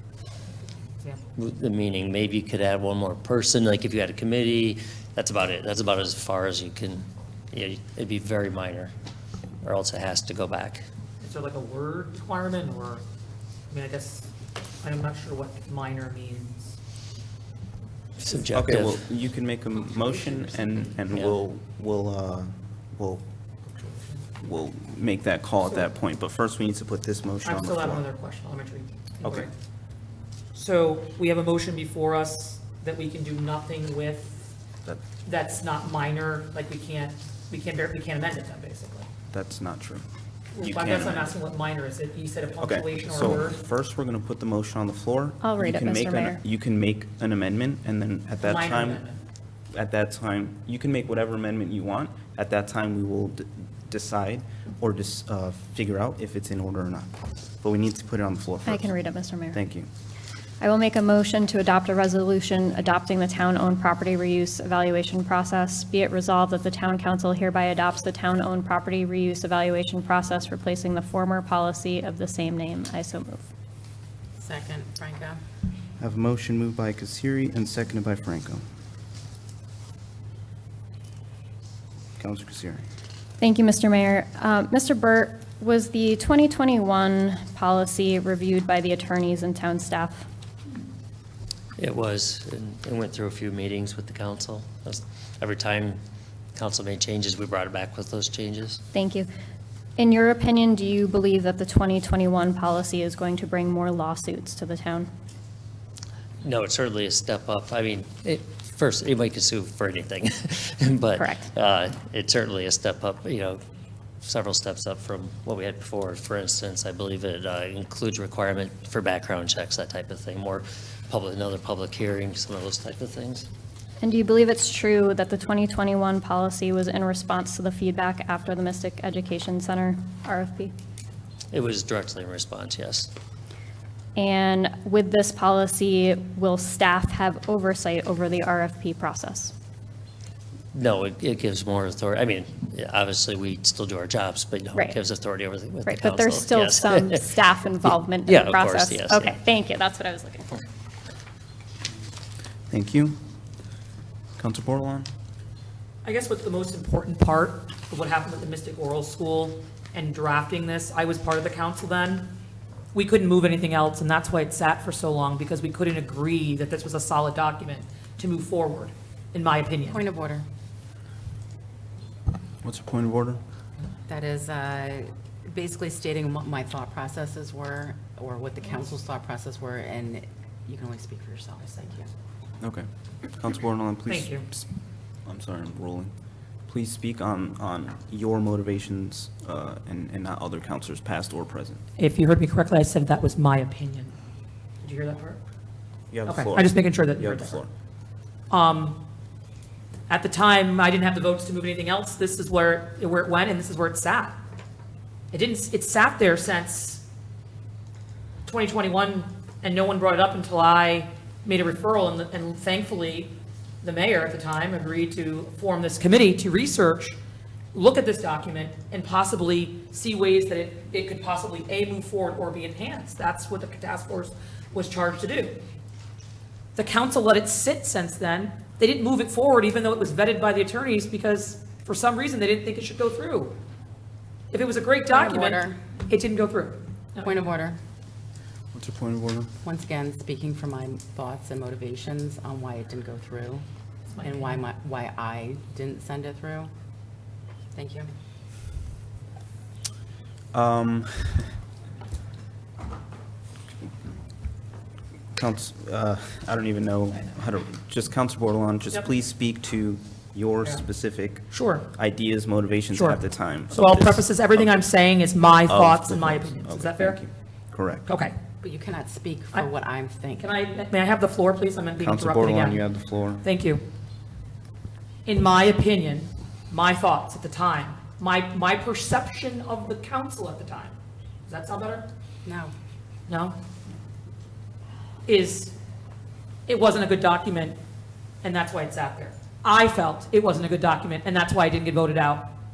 example. with the meaning, maybe you could add one more person, like if you had a committee, that's about it. That's about as far as you can, yeah, it'd be very minor, or else it has to go back. Is there like a word requirement or, I mean, I guess, I'm not sure what minor means. Subjective. Okay, well, you can make a m- motion and, and Yeah. we'll, we'll, uh, we'll, we'll make that call at that point. But first, we need to put this motion I on the still have another floor. question, elementary. Okay. inquiry. So we have a motion before us that we can do nothing with, That- that's not minor, like we can't, we can't, bear- we can't amend it then, basically. That's not true. Well, You I can guess I'm amend it. asking what minor is. It, you said a Okay, punctuation or a so word? first, we're going to put the motion on the floor. I'll You read it, can Mr. make an- Mayor. You can make an amendment, and then at that Minor time, amendment. at that time, you can make whatever amendment you want. At that time, we will d- decide or just figure out if it's in order or not. But we need to put it on the floor first. I can read it, Mr. Mayor. Thank you. I will make a motion to adopt a resolution adopting the town-owned property reuse evaluation process. Be it resolved that the town council hereby adopts the town-owned property reuse evaluation process, replacing the former policy of the same name. I so move. Second, Franco. I Have a motion moved by Kasiri and seconded by Franco. Counselor Kasiri. Thank you, Mr. Mayor. Uh, Mr. Burt, was the 2021 policy reviewed by the attorneys and town staff? It was, and it went through a few meetings with the council. That's- Every time council made changes, we brought it back with those changes. Thank you. In your opinion, do you believe that the 2021 policy is going to bring more lawsuits to the town? No, it's certainly a step up. I mean, it, first, anybody can sue for anything, but. Correct. Uh, it's certainly a step up, you know, several steps up from what we had before. For instance, I believe it uh, includes requirement for background checks, that type of thing, more public, another public hearing, some of those type of things. And do you believe it's true that the 2021 policy was in response to the feedback after the Mystic Education Center RFP? It was directly in response, yes. And with this policy, will staff have oversight over the RFP process? No, it, it gives more authority. I mean, yeah, obviously, we still do our jobs, but you know, it Right. gives authority over the, with the Right, council. but there's still yes. some staff involvement Yeah, in of the course, process? yes, Okay, yeah. thank you, that's what I was looking for. Thank you. Counselor Bordelon? I guess what's the most important part of what happened with the Mystic Oral School and drafting this, I was part of the council then. We couldn't move anything else, and that's why it sat for so long, because we couldn't agree that this was a solid document to move forward, in my opinion. Point of order. What's your point of order? That is uh, basically stating what my thought processes were, or what the council's thought process were, and you can only speak for yourself. Thank you. Okay. Counselor Bordelon, please. Thank you. s- I'm sorry, I'm rolling. Please speak on, on your motivations uh, and, and not other counselors, past or present. If you heard me correctly, I said that was my opinion. Did you hear that part? You have the Okay, floor. I'm just making sure that You you have heard the that. floor. At the time, I didn't have the votes to move anything else. This is where, where it went, and this is where it sat. It didn't, it sat there since 2021, and no one brought it up until I made a referral, and- and thankfully, the mayor at the time agreed to form this committee to research, look at this document, and possibly see ways that it, it could possibly, A, move forward or be enhanced. That's what the task force was charged to do. The council let it sit since then. They didn't move it forward, even though it was vetted by the attorneys, because for some reason, they didn't think it should go through. If it was a great Point of document, order. it didn't go through. No. Point of order. What's your point of order? Once again, speaking for my thoughts and motivations on why it didn't go through, and why my, why I didn't send it through. Thank you. Um, Counts, uh, I don't even know how to, just Counsel Bordelon, just Yep. please speak to your specific Sure. ideas, motivations Sure. at the time. So I'll of this- preface this, everything I'm saying is my of thoughts the and my things. opinions. Is Okay, that fair? thank you. Correct. Okay. But you cannot speak I- for what I'm thinking. Can I, may I have the floor, please? I'm being Counsel interrupted Bordelon, you again. have the floor. Thank you. In my opinion, my thoughts at the time, my, my perception of the council at the time. Does that sound better? No. no, is it wasn't a good document, and that's why it sat there. I felt it wasn't a good document, and that's why it didn't get voted out.